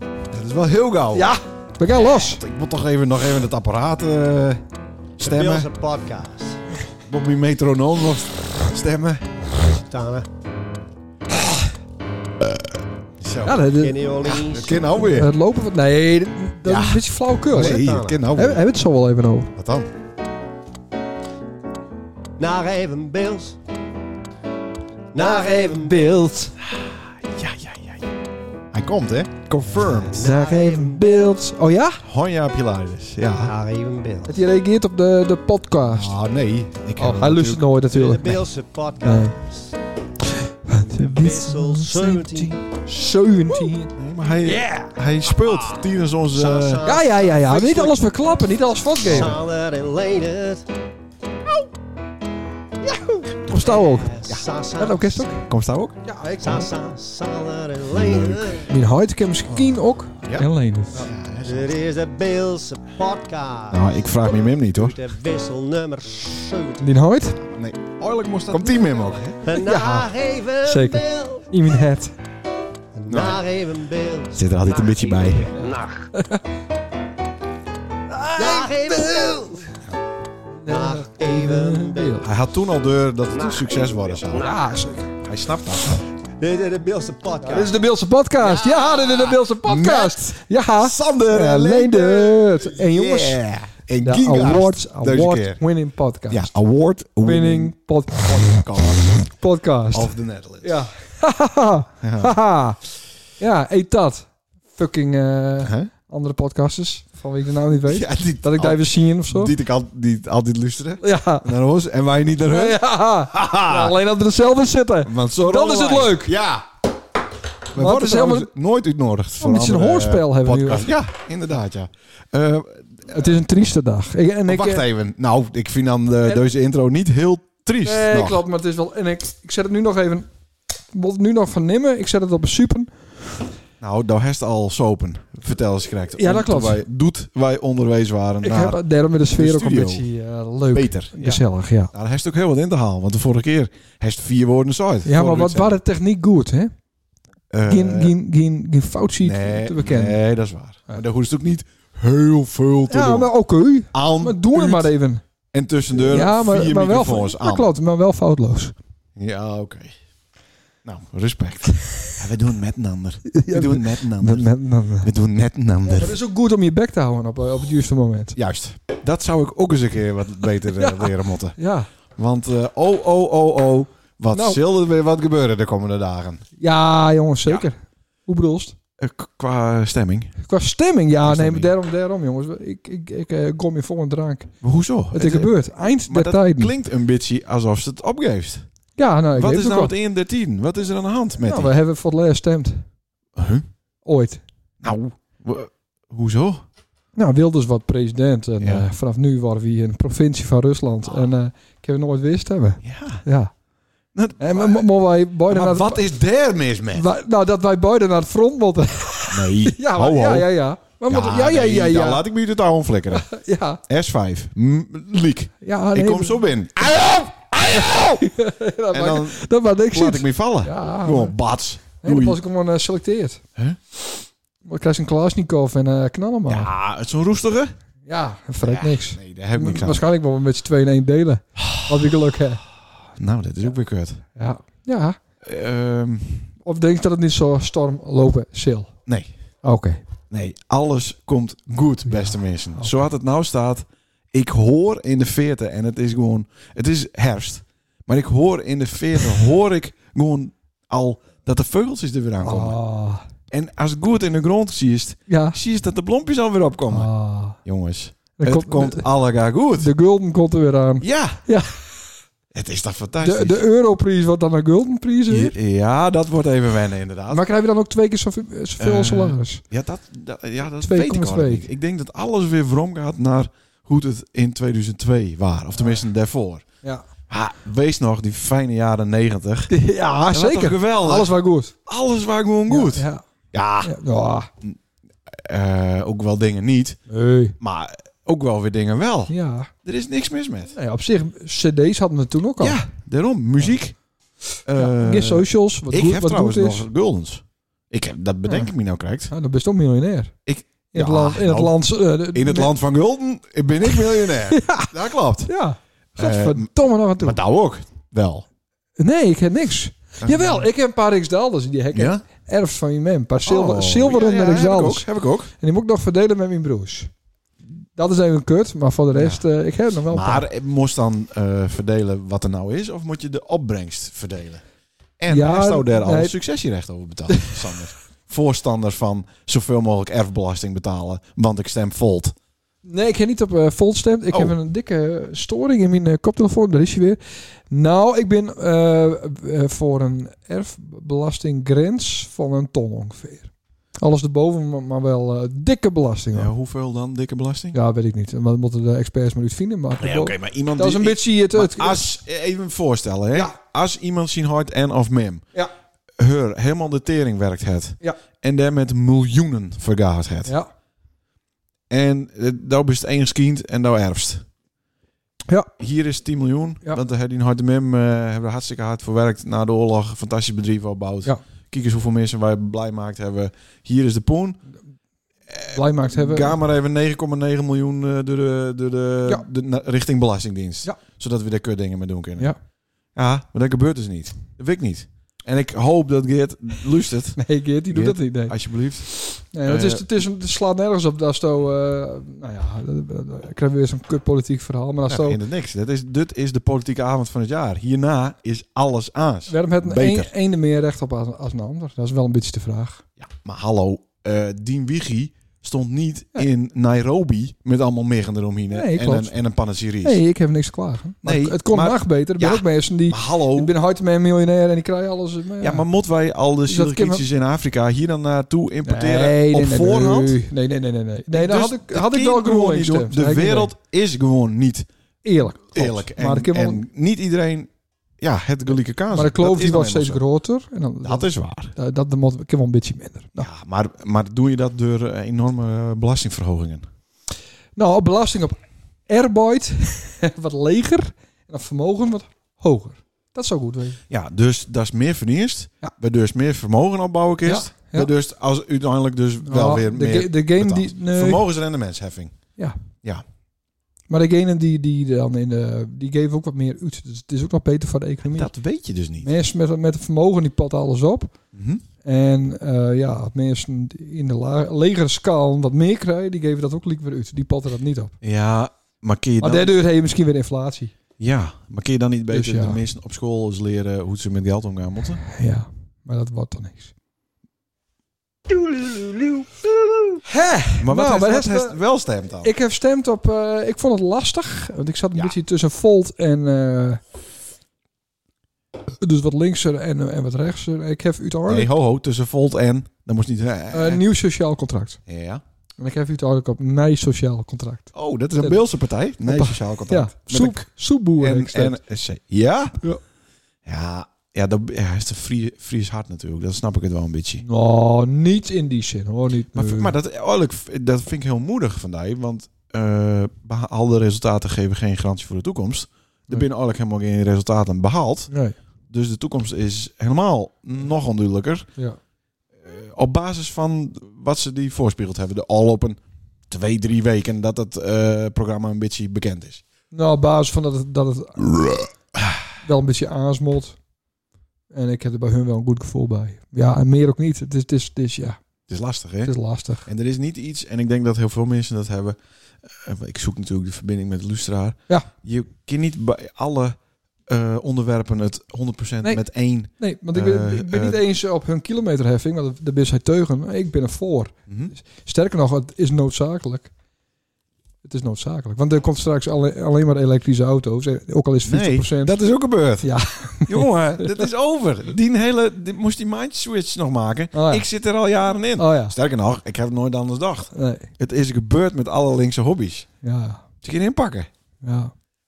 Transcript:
Dat is wel heel gauw. Ja, Ben jij Oh. los? Ik moet toch even, nog even het apparaat eh, Bill stemmen. een podcast. Op mijn metronoom nog stemmen. Tana, Zo. Ja, dat, Kenny Dat Orleans. kan nou weer. het lopen van... Nee, dat dat is Ja. een beetje flauwekul. hè? Nee, dat kan nou Hebben weer. hebben we het zo wel even over? Wat dan? Naar even beeld. Naar even beeld. Ja, ja, ja. Hij komt, hè? Confirmed. Daar even beeld. Oh ja? Honja Pilaris. Ja. Naar even beeld. Het je reageert op de, de podcast. Ah, nee. Ik heb Oh, hem hij natuurlijk- luistert nooit De natuurlijk. Beelse podcast. Wissel 17. 17. Nee, maar hij, hij speelt tijdens onze... Sasa, Ja, ja, ja, ja. Niet alles verklappen, niet alles vastgeven. Sander en Leendert. Op stouw ook. Sasa. Dat orkest ook. Komt daar ook? Ja, ik Sasa, Sander en Leendert. Mijn huid kan misschien ook. Ja. En Leendert. Dit is de Beelse podcast. Nou, ik vraag me Mim niet, hoor. De wissel nummer 17. Mijn huid? Nee. Oorlijk moest dat... Komt die Mim ook? Naar even zeker. beeld. In mijn head. Nou. Naar even beeld. Zit er altijd een beetje bij. Ah, Naar even beeld. Naar even beeld. Hij had toen al deur dat het een succes worden zou. Ja, zeker. Hij snapt dat. Dit is de Beelse podcast. Dit is de Beelse podcast. Ja, dit is de Beelse podcast. Ja. Sander Ja, Leendert. En jongens, Yeah. En de Giga. awards, Deze keer. award winning podcast. Ja, award Winning pod- podcast podcast. of the Netherlands. Ja. Haha. ja, eet dat. Fucking eh, Huh? andere podcasters, van wie ik de naam niet weet. Ja, die, Dat ik daar even zie of zo. Die ik al, die altijd luisteren Ja. naar ons en wij niet naar hun. Ja. Ja, alleen dat we er zelf in zitten. Want zo Dan rollen is het wij. leuk. Ja. We Want het worden is trouwens helemaal- nooit uitnodigd voor een beetje een andere, hoorspel eh, hebben we nu podcast. Ja, inderdaad, ja. Eh, Het is een trieste dag. Ik, en ik, wacht eh, even. Nou, ik vind dan eh, en- deze intro niet heel triest. Nee, nog. klopt, maar het is wel... En ik, ik zet het nu nog even... Ik moet het nu nog van nimmen. Ik zet het op een super. Nou, daar heeft al sopen. Vertel eens, correct. Ja, dat klopt. Wij, doet wij onderwezen waren Ik naar heb daarom met de sfeer de ook een studio. beetje eh, leuk. beter. Ja. Gezellig, ja. Nou, daar heeft ook heel wat in te halen. Want de vorige keer heeft vier woorden zo uit. Ja, maar wat was waren? de techniek goed, hè? Geen, geen, geen, geen fout ziet Eh, nee, te bekennen. Nee, dat is waar. Maar daar hoeft het ook niet heel veel te Ja, doen. maar oké. aan, Maar doe het uit maar even. En tussendoor Ja, maar, vier maar wel microfoons maar aan. klopt, maar wel foutloos. Ja, oké. Nou, respect. Ja, we doen het met een ander. We doen het met een Met- ander. met- met- met- We doen het met een Maar ander. het is ook goed om je bek te houden op, eh, op het juiste moment. Juist. Dat zou ik ook eens een keer wat beter eh, leren motten. Ja, Want eh, oh, oh, oh, oh. Wat Nou. zal er weer wat gebeuren de komende dagen? ja jongens, zeker. Hoe bedoelst? Eh, k- qua stemming. Qua stemming, ja, nee, stemming. maar daarom, daarom jongens. Ik, ik, ik eh, kom in volle drank. Maar hoezo? Het is gebeurd. Eind Maar der dat tijden. klinkt een beetje alsof ze het opgeeft. Ja, nou, ik Wat weet is het nou ook het 1 der 10? Wat is er aan de hand met wel. Nou, die? we hebben voor het laatst gestemd. Huh? Ooit. Nou, we- hoezo? Nou, Wilders wordt president. En Ja. Ah. eh, vanaf nu worden we hier een provincie van Rusland. En eh, ik heb het nooit wist hebben. Ja. Ja. nou, Dat- en maar, maar, maar wij beide naar Maar het- wat is daar mis mee? wij- nou, dat wij beide naar het front moeten. Nee. ja, maar- ho, ho. ja, ja, ja. Maar moeten- ja, ja, nee, ja, Dan ja. laat ik me uit het touw omflikkeren. Ja, S5. M, leak. ja. Ah, nee, Ah, ik kom zo binnen. Auw! Auw! Dat En dan maakt- dat maakt niks laat uit. ik me vallen. Ja. Gewoon bats. En dan Doei. pas ik hem gewoon eh, selecteerd. Hè? Dan krijg je een Klasnikov en eh knallen maar. Ja, Ja, het zo'n roestige. dat vreet niks. Nee, daar heb ik Ah. niks aan. Waarschijnlijk wel met z'n tweeën in één delen. Wat ik geluk heb. Nou, dat is ook weer kut. Ja. ja. Ehm, Of denk je dat het niet zo storm lopen zal? nee. Oké. Nee, alles komt goed, beste mensen. Zo had het nou staat. Ik hoor in de veertig en het is gewoon... Het is herfst. Maar ik hoor in de veertig, hoor ik gewoon al dat de vogeltjes er weer aankomen. Ah. En als het goed in de grond ziet, Ja. zie je dat de bloempjes alweer opkomen. Ah. Jongens, Dan het Oh. komt de, allegaar goed. de gulden komt er weer aan. ja. Ja. Het is toch De, fantastisch. de europrijs wordt dan een guldenprijs. hè? ja, dat wordt even wennen inderdaad. Maar krijg je dan ook twee keer zoveel zoveel Eh, salaris? Ja, dat, dat, ja, dat 2,2. weet ik al niet. Ik denk dat alles weer vrom gaat naar hoe het in 2002 was. Of tenminste daarvoor. Ja, Ha, wees nog die fijne jaren 90. ja Dat was toch Ah, zeker. geweldig. Alles, Alles was goed. alles was gewoon goed. Ah. Ja, Ja. ja. ja. eh, ook wel dingen niet. Nee. Maar ook wel weer dingen wel. Ja. Er is niks mis met. Nou ja, op zich, cd's hadden we toen ook al. Ja, daarom. Muziek. Eh, Ja, Gear socials, wat ik goed, heb wat goed trouwens is. nog guldens. Ik heb, dat bedenk Ja. ik me nou correct. Nou, dan ben je toch miljonair. Ik- in het Ja, land, in het nou, land, eh, de- In het met- land van Gulden ben ik miljonair. Dat klopt. Ja. Godverdomme nog aan toe. Eh, Maar nou ook. Wel. Nee, ik heb niks. Jawel, ik heb een paar riksdalders. Die heb ik Ja? erfst van mijn man. Een paar zilver, Oh, zilveren ja, ja, heb ik ook. riksdalders. Heb ik ook. En die moet ik nog verdelen met mijn broers. Dat is even kut, maar voor de rest, eh, ik heb nog wel een paar. Maar eh, moest dan eh, verdelen wat er nou is? Of moet je de opbrengst verdelen? En Ja, heeft jou daar al nee. het successierecht over betaald, Sander? Voorstander van zoveel mogelijk erfbelasting betalen, want ik stem volt. Nee, ik heb niet op eh Volt gestemd. Ik Oh. heb een dikke storing in mijn eh, koptelefoon. Daar is hij weer. Nou, ik ben eh, eh, voor een erfbelastinggrens van een ton ongeveer. Alles erboven, maar- maar wel eh, dikke belasting. hoor. Ja, hoeveel dan, dikke belasting? Ja, weet ik niet. Maar Dat moeten de experts maar uitvinden. Maar Nee, oké, maar iemand dat is een die- beetje het... Maar het als, even voorstellen, hè? Ja. als iemand zijn hart en of mem, Ja. heur, helemaal de tering werkt het, Ja. en daar met miljoenen vergaat het, ja. en eh, nou bist eens kind en nou erfst. Ja. Hier is 10 miljoen, Ja. want daar hebben die hart en mem eh, hebben we hartstikke hard voor werkt na de oorlog, fantastisch bedrijf opgebouwd. Ja. Kijk eens hoeveel mensen wij blij maakt hebben. Hier is de poen. Blij maakt hebben. Ga maar even 9,9 miljoen eh, door de, door de, Ja. de- na- richting Belastingdienst. Ja. Zodat we daar kut dingen mee doen kunnen. Ja. Ja, maar dat gebeurt dus niet. Dat weet ik niet. En ik hoop dat Geert luistert, Nee, Geert, die doet Geert, dat niet. Nee. alsjeblieft. Nee, het, is, Eh, het, is, een- het slaat nergens op. Dat is zo, eh, nou ja, dan krijgen we weer zo'n kut politiek verhaal. Maar dat is Ja, zo- in het niks. Dat is, dit is de politieke avond van het jaar. Hierna is alles aans. Waarom heeft een Beter. een- ene meer recht op als, als een ander? Dat is wel een beetje de vraag. Ja, maar hallo, eh Dien Wiggy stond niet in Nairobi met allemaal miggen eromheen hè, Nee, en, klopt. een, en een panasiris. Nee, ik heb niks te klagen. Maar Nee, het- het kon maar- nog beter. Er zijn Ja. ook mensen die... Maar hallo, Ik ben hard met een miljonair en die krijgen alles. Maar ja. ja, maar moeten wij al de Dus dat kunnen we- Syrikitjes in Afrika hier dan naartoe importeren nee, op nee, nee, voorhand? Nee, nee, nee. nee, nee. nee dan Dus had ik, dat had ik kun wel je gewoon GroenLinks niet doen. gestemd. De Nee, ik niet. wereld is gewoon niet Eerlijk. klopt. eerlijk. En, maar ik heb wel en een- niet iedereen ja, het gelijke kans. maar de kloof Dat is die dan wordt steeds eenmaal zo. groter. En dan, Dat is waar. dat, dat, dat moet- ik heb wel een beetje minder. Nou, Ja, maar, maar doe je dat door eh, enorme eh, belastingverhogingen? nou, belasting op airboyd wat leger. En op vermogen wat hoger. Dat zou goed wezen. Ja, dus dat is meer verdienst. Ja. Waar dus meer vermogen opbouwen is. Ja, ja. Waar Dus als uiteindelijk dus wel Nou, weer de, meer ga- de game die... betaald. nee. Vermogensrendementsheffing. Maar degene die, die dan in de, die geven ook wat meer uit. Dus het is ook nog beter voor de economie. Dat weet je dus niet. Mensen met, met het vermogen die patten alles op. Mhm. En eh, ja, mensen die in de la- legere schaal wat meer krijgen, die geven dat ook liever weer uit. Die patten dat niet op. Ja, maar kun je Maar dan, daardoor heb je misschien weer inflatie. ja, maar kun je dan niet beter Dus ja. de mensen op school eens leren hoe ze met geld omgaan moeten? Ja, maar dat wordt dan niks. Hè? Maar wat Nou, heeft, wat maar dat- heeft wel stemt dan? Ik heb gestemd op... eh, ik vond het lastig, want ik zat een Oh. Ja. beetje tussen Volt en... eh, dus wat linkser en, en wat rechtser. Ik heb uiteindelijk... Nee, ho, ho, tussen Volt en... Dat moest niet... Eh, nieuw sociaal contract. ja. En ik heb u het ook op mijn sociaal contract. Oh, dat is een Beelse partij. Nee, Eh, Hoppa. sociaal Ja, contact. Met een soep, soepboer. en, heb ik gestemd. en SC. Ja? Ja. Ja, ja dat ja, is een Fries, Fries hart natuurlijk. Dan snap ik het wel een beetje. Oh, niet in die zin hoor. Niet, Maar, nee. maar dat, eerlijk, dat vind ik heel moedig van jou, Want eh, behaalde resultaten geven geen garantie voor de toekomst. Er Nee. binnen eigenlijk helemaal geen resultaten behaald. Nee, Dus de toekomst is helemaal nog onduidelijker. ja. Eh, op basis van wat ze die voorspiegeld hebben. De al op een twee, drie weken dat het eh, programma een beetje bekend is. Nou, op basis van dat het, dat het wel een beetje aansmot. En ik heb er bij hun wel een goed gevoel bij. Ja, en meer ook niet. Het is, het is, het is, ja, Het is lastig, hè? het is lastig. En er is niet iets, en ik denk dat heel veel mensen dat hebben. eh, ik zoek natuurlijk de verbinding met de luisteraar. Ja. Je kan niet bij alle eh, onderwerpen het 100% Nee. met één. Nee, want ik ben, Eh, ik ben eh. niet eens op hun kilometerheffing. Want daar ben hij teugen. Ik ben er voor. Mhm. Sterker nog, het is noodzakelijk. Het is noodzakelijk. Want er komt straks alle- alleen maar elektrische auto's. En Ook al is 50%. Nee, dat is ook gebeurd. Ja. Jongen, dat is over. Die hele, die, moest die mind switch nog maken. Oh ja. Ik zit er al jaren in. Oh ja. Sterker nog, ik heb het nooit anders gedacht. Nee. Het is gebeurd met alle linkse hobby's. Ja. Ze kunnen inpakken. Ja.